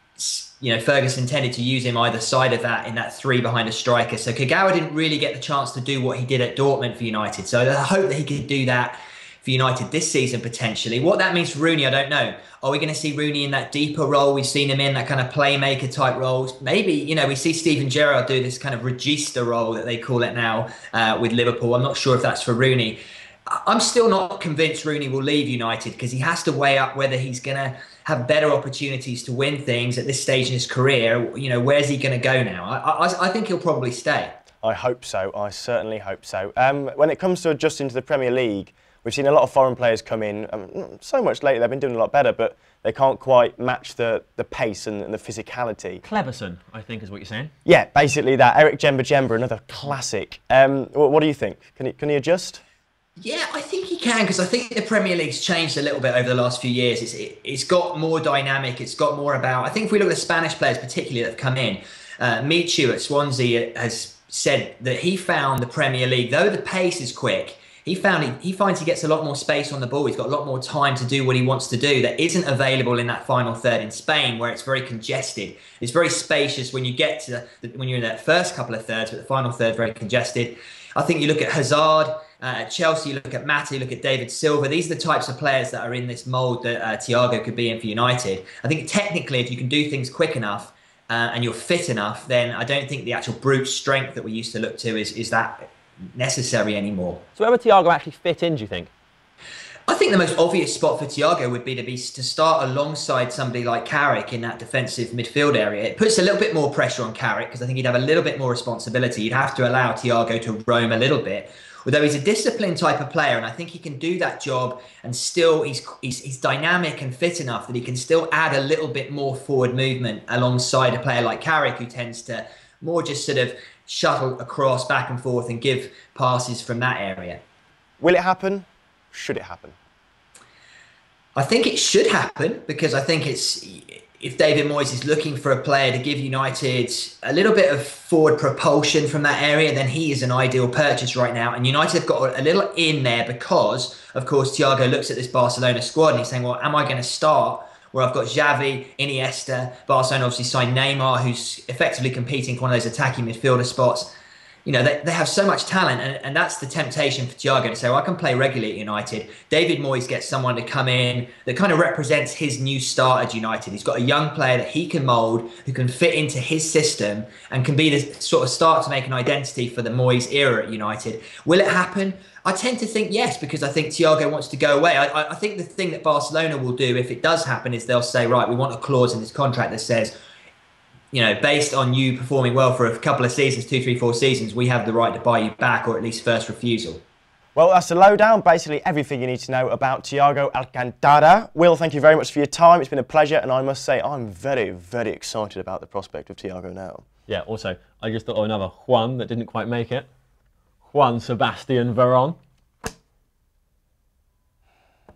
you know, Ferguson tended to use him either side of that in that three behind a striker. So Kagawa didn't really get the chance to do what he did at Dortmund for United. So I hope that he could do that for United this season potentially. What that means for Rooney, I don't know. Are we going to see Rooney in that deeper role? We've seen him in that kind of playmaker type roles. Maybe, you know, we see Steven Gerrard do this kind of regista role that they call it now uh, with Liverpool. I'm not sure if that's for Rooney. I'm still not convinced Rooney will leave United because he has to weigh up whether he's going to have better opportunities to win things at this stage in his career. You know, where's he going to go now? I, I, I think he'll probably stay. I hope so. I certainly hope so. Um, when it comes to adjusting to the Premier League, We've seen a lot of foreign players come in, um, so much lately, they've been doing a lot better, but they can't quite match the, the pace and, and the physicality. Kleberson, I think is what you're saying. Yeah, basically that. Eric Djemba-Djemba, another classic. Um, what, what, do you think? Can he, can he adjust? Yeah, I think he can because I think the Premier League's changed a little bit over the last few years. It's, it, has got more dynamic. It's got more about. I think if we look at the Spanish players, particularly that have come in, uh, Michu at Swansea has said that he found the Premier League, though the pace is quick, he found he, he finds he gets a lot more space on the ball. He's got a lot more time to do what he wants to do that isn't available in that final third in Spain, where it's very congested. It's very spacious when you get to the, when you're in that first couple of thirds, but the final third very congested. I think you look at Hazard. Uh, Chelsea, you look at Mata, you look at David Silva. These are the types of players that are in this mould that uh, Thiago could be in for United. I think technically, if you can do things quick enough uh, and you're fit enough, then I don't think the actual brute strength that we used to look to is, is that necessary anymore. So where would Thiago actually fit in, do you think? I think the most obvious spot for Thiago would be to be to start alongside somebody like Carrick in that defensive midfield area. It puts a little bit more pressure on Carrick because I think he'd have a little bit more responsibility. You'd have to allow Thiago to roam a little bit. Although he's a disciplined type of player, and I think he can do that job, and still he's, he's he's dynamic and fit enough that he can still add a little bit more forward movement alongside a player like Carrick, who tends to more just sort of shuttle across back and forth and give passes from that area. Will it happen? Should it happen? I think it should happen because I think it's if David Moyes is looking for a player to give United a little bit of forward propulsion from that area, then he is an ideal purchase right now. And United have got a little in there because, of course, Thiago looks at this Barcelona squad and he's saying, well, am I going to start where I've got Xavi, Iniesta, Barcelona obviously signed Neymar, who's effectively competing for one of those attacking midfielder spots. You know, they, they have so much talent, and, and that's the temptation for Thiago to say, well, I can play regularly at United. David Moyes gets someone to come in that kind of represents his new start at United. He's got a young player that he can mould, who can fit into his system, and can be the sort of start to make an identity for the Moyes era at United. Will it happen? I tend to think yes, because I think Thiago wants to go away. I, I think the thing that Barcelona will do if it does happen is they'll say, right, we want a clause in this contract that says, you know, based on you performing well for a couple of seasons, two, three, four seasons, we have the right to buy you back or at least first refusal. Well, that's the lowdown, basically everything you need to know about Thiago Alcantara. Will, thank you very much for your time. It's been a pleasure, and I must say, I'm very, very excited about the prospect of Thiago now. Yeah, also, I just thought of another Juan that didn't quite make it. Juan Sebastian Veron.